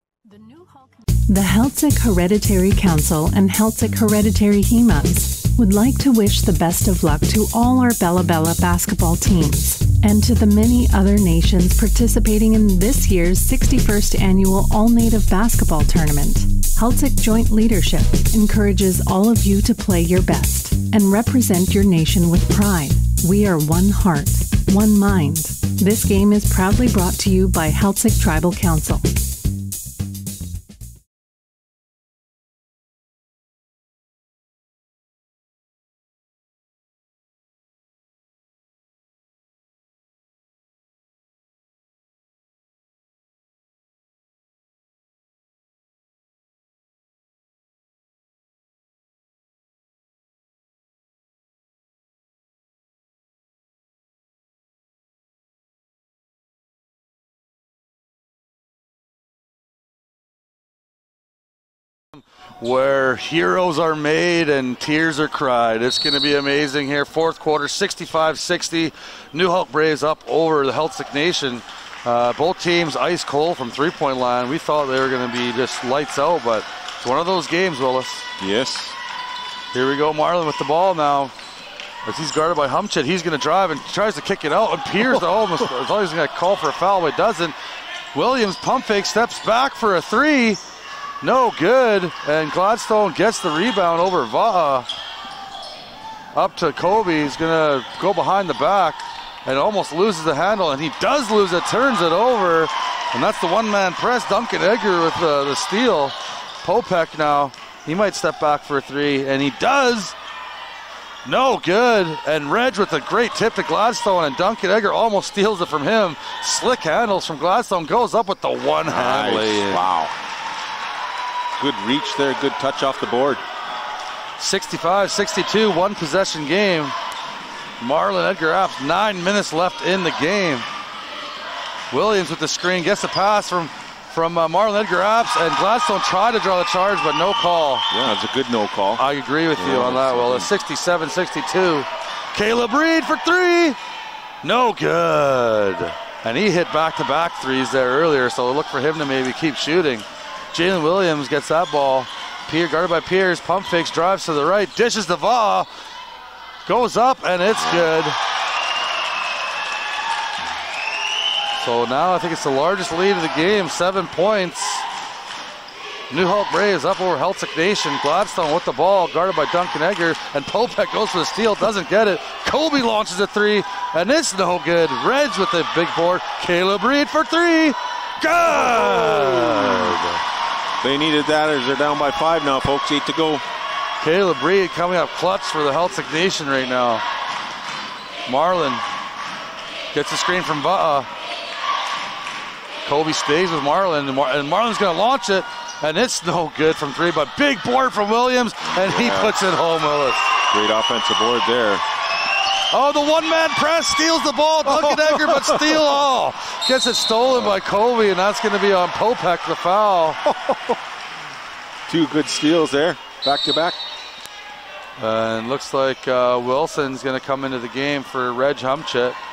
The Heiltsuk Hereditary Council and Heiltsuk Hereditary Hemas would like to wish the best of luck to all our Bella Bella basketball teams and to the many other nations participating in this year's 61st annual All Native Basketball Tournament. Heiltsuk Joint Leadership encourages all of you to play your best and represent your nation with pride. We are one heart, one mind. This game is proudly brought to you by Heiltsuk Tribal Council. Where heroes are made and tears are cried. It's going to be amazing here. Fourth quarter, 65 60. Nuxalk Braves up over the Heiltsuk Nation. Uh, both teams ice cold from three point line. We thought they were going to be just lights out, but it's one of those games, Willis. Yes. Here we go, Marlon with the ball now. As he's guarded by Humchit, he's going to drive and tries to kick it out. And Piers almost thought he he's going to call for a foul, but doesn't. Williams pump fake, steps back for a three. No good. And Gladstone gets the rebound over Va'a. Up to Kobe. He's going to go behind the back and almost loses the handle. And he does lose it, turns it over. And that's the one man press. Duncan Edgar with the, the steal. Popek now. He might step back for a three. And he does. No good. And Reg with a great tip to Gladstone, and Duncan Edgar almost steals it from him. Slick handles from Gladstone, goes up with the one hand nice. Wow. Good reach there, good touch off the board. 65 62, one possession game. Marlon Edgar Apps, nine minutes left in the game. Williams with the screen gets the pass from from uh, Marlon Edgar Apps, and Gladstone tried to draw the charge, but no call. Yeah, it's a good no call. I agree with you on that. Well, it's 67 62. Caleb Reed for three. No good. And he hit back to back threes there earlier, so look for him to maybe keep shooting. Jalen Williams gets that ball. Pierre guarded by Piers, pump fakes, drives to the right, dishes the Va. Goes up, and it's good. So now I think it's the largest lead of the game, seven points. Nuxalk Braves up over Heiltsuk Nation. Gladstone with the ball, guarded by Duncan Edgar, and Popek goes for the steal, doesn't get it. Kobe launches a three, and it's no good. Reds with the big board. Caleb Reed for three. Good. They needed that as they're down by five now, folks. Eight to go. Caleb Reed coming up clutch for the Heiltsuk Nation right now. Marlon gets a screen from uh, Va'a. Kobe stays with Marlon, and, Mar- and Marlon's going to launch it, and it's no good from three, but big board from Williams, and he puts it home, Willis. Great offensive board there. Oh, the one man press steals the ball. Duncan Edgar, but steal all. Gets it stolen by Colby, and that's going to be on Popek, the foul. Two good steals there, back to back. And looks like uh, Wilson's going to come into the game for Reg Humchit.